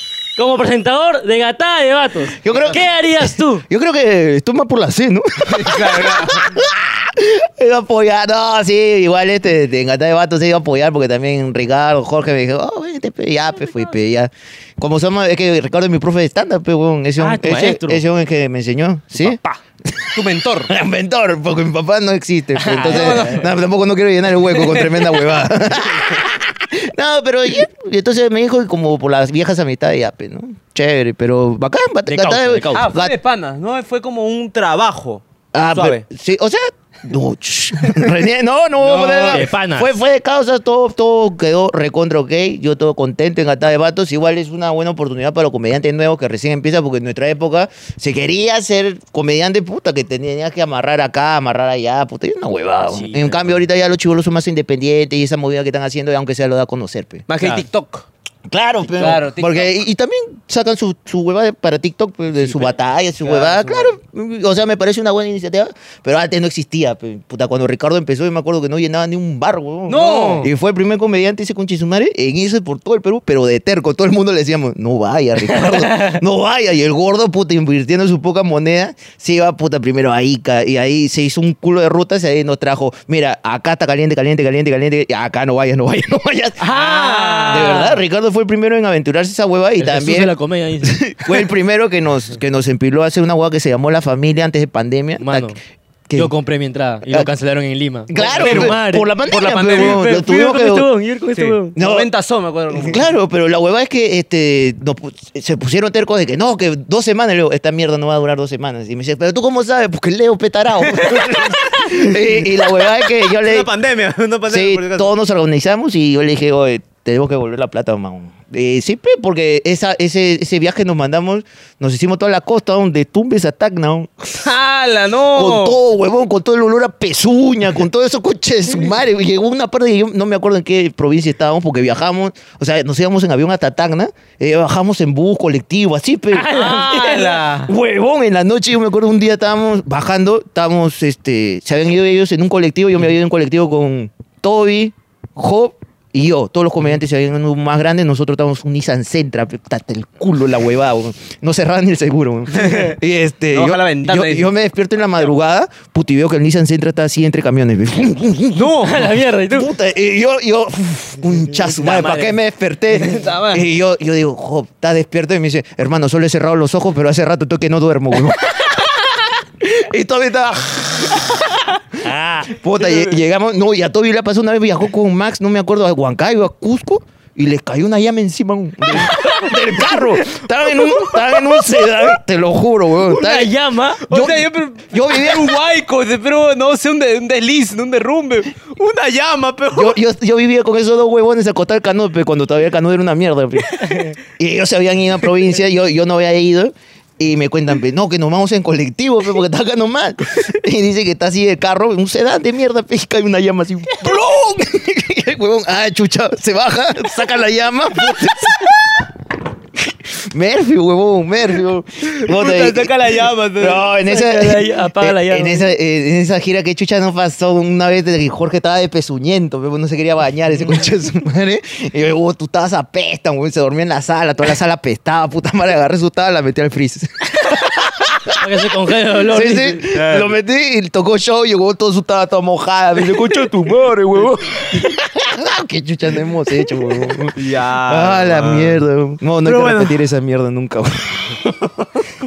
como presentador de gatada de vatos. Yo creo- ¿Qué harías tú? Yo creo que esto es más por la C, ¿no? Iba a apoyar, no, sí, igual este, te encanta de vato, se iba a apoyar porque también Ricardo, Jorge me dijo, oh, vente, pe, ya, pe, fui, pe, ya. Como somos, es que Ricardo es mi profe de stand-up, pe, weón, ese, Ah, un- tu ese, maestro. ese hombre que me enseñó, ¿sí? Pa, tu mentor. Un mentor, porque mi papá no existe, pe, entonces no, tampoco no quiero llenar el hueco con tremenda huevada. No, pero y- y entonces me dijo, y como por las viejas amistades, ya, pe, ¿no? Chévere, pero bacán, bat- De gatada causa, de- de causa. Ah, fue gat- de panas, ¿no? Fue como un trabajo. Ah, Suave. pero- sí, o sea, no, ch- René, no, no, voy a No, poner- de panas. Fue, fue de causa, todo, todo quedó recontra ok, yo todo contento en Gatada de Vatos, igual es una buena oportunidad para los comediantes nuevos que recién empiezan, porque en nuestra época se quería ser comediante puta, que tenías que amarrar acá, amarrar allá, puta, y una huevada. Sí, en de cambio, ahorita ya los chivolos son más independientes y esa movida que están haciendo, aunque sea lo da a conocer, pues. pe. Más que el Claro. TikTok. Claro, pero. Claro, TikTok. porque, y, y también sacan su, su hueva de- para TikTok, pues, de su batalla, su huevada. Claro, o sea, me parece una buena iniciativa, pero antes no existía. pe. Puta, cuando Ricardo empezó, yo me acuerdo que no llenaba ni un bar, huevón. ¡No! Y fue el primer comediante ese con Chisumare en irse por todo el Perú, pero de terco. Todo el mundo le decíamos, no vaya, Ricardo, no vaya. Y el gordo, puta, invirtiendo su poca moneda, se iba, puta, primero a Ica. Y ahí se hizo un culo de rutas y ahí nos trajo, mira, acá está caliente, caliente, caliente, caliente. y acá no vayas, no vayas, no vayas. Ah. De verdad, Ricardo fue el primero en aventurarse esa hueva y El Jesús de también la comedia dice. fue el primero que nos, que nos empiló a hacer una hueva que se llamó La Familia antes de pandemia. Mano, Ta- que- yo compré mi entrada y Ah. lo cancelaron en Lima. Claro, Pero pe- madre. por la pandemia. Por la pandemia, pe, huevón, Fui lo tuvimos con que- este huevón, ir con este Sí. huevón. No. 90 so, me acuerdo. como- Claro, pero la hueva es que este, nos pu- se pusieron tercos de que no, que dos semanas. Le digo, esta mierda no va a durar dos semanas. Y me dice, pero tú cómo sabes, porque leo petarao. y, y la hueva es que yo Una le. pandemia, una pandemia Sí, por si acaso. todos nos organizamos y yo le dije, oye, Tenemos que volver la plata, man. Eh, sí, pe, porque esa, ese, ese viaje nos mandamos, nos hicimos toda la costa, donde tumbes a Tacna, man. ¡Hala, no! Con todo, huevón, con todo el olor a pezuña, con todo eso, coche de su madre. Y Llegó una parte, que yo no me acuerdo en qué provincia estábamos, porque viajamos, o sea, nos íbamos en avión hasta Tacna, eh, bajamos en bus, colectivo, así, pero. ¡Hala! Huevón, en la noche yo me acuerdo un día estábamos bajando, estábamos, este, se habían ido ellos en un colectivo, yo me había ido en un colectivo con Toby, Job y yo. Todos los comediantes se habían ido más grandes, nosotros estábamos un Nissan Sentra, pe, hasta el culo la huevada, weón. no cerraban ni el seguro. weón. y este, No, yo, baja la ventana, yo- dice. yo me despierto en la madrugada, puti, veo que el Nissan Sentra está así entre camiones. pe. ¡No! ¡A la mierda! ¿Y tú? Puta, y yo, yo, uf, un chazo, madre, ¿para madre. qué me desperté? Puta madre. Y yo, yo digo, Job, estás despierto. Y me dice, hermano, solo he cerrado los ojos, pero hace rato estoy que no duermo, weón. y todavía estaba. Ah, Puta, lle- llegamos. No, y a Toby le pasó una vez, viajó con Max, no me acuerdo, a Huancayo, a Cusco, y les cayó una llama encima un- del, del carro. Estaban en un, estaban en un sedán, te lo juro, weón. Estaban- la llama. O Yo- sea, yo, pero- yo vivía- Uruguay, co- de- pero no sé, un, de- un desliz, un derrumbe, una llama, pero... Yo, yo, yo vivía con esos dos huevones acostado al canudo, pe, cuando todavía el canudo era una mierda. pe. Y ellos se habían ido a provincia, yo, yo no había ido. Y me cuentan, pe, no, que nos vamos en colectivo, pe, porque está acá nomás. Y dice que está así de carro, un sedán de mierda, pe, y cae una llama así. ¡Plum! Y el huevón, ah, chucha, se baja, saca la llama. puta. Merfi, huevón, Merfi. huevón. Puta, y- Puta, saca la llama. te- no, en esa, Saca la ll- apaga la en- llama. En esa, eh, en esa gira que chucha no pasó una vez de que Jorge estaba de pezuñento, pe, no se quería bañar ese concha de su madre. Y yo, "Oh, tú estabas apesta, weón, se dormía en la sala, toda la sala apestaba, puta madre, agarré su tabla, la metí al freezer. Para que se congele el olor. Sí, sí, lo metí y tocó show y llegó todo su tabla toda mojada. Me dice, concha de tu madre, huevón. Qué chucha no hemos hecho, huevón. Ya. Ah, la man. mierda. huevón. No, no hay Pero que bueno. repetir esa mierda nunca, huevón.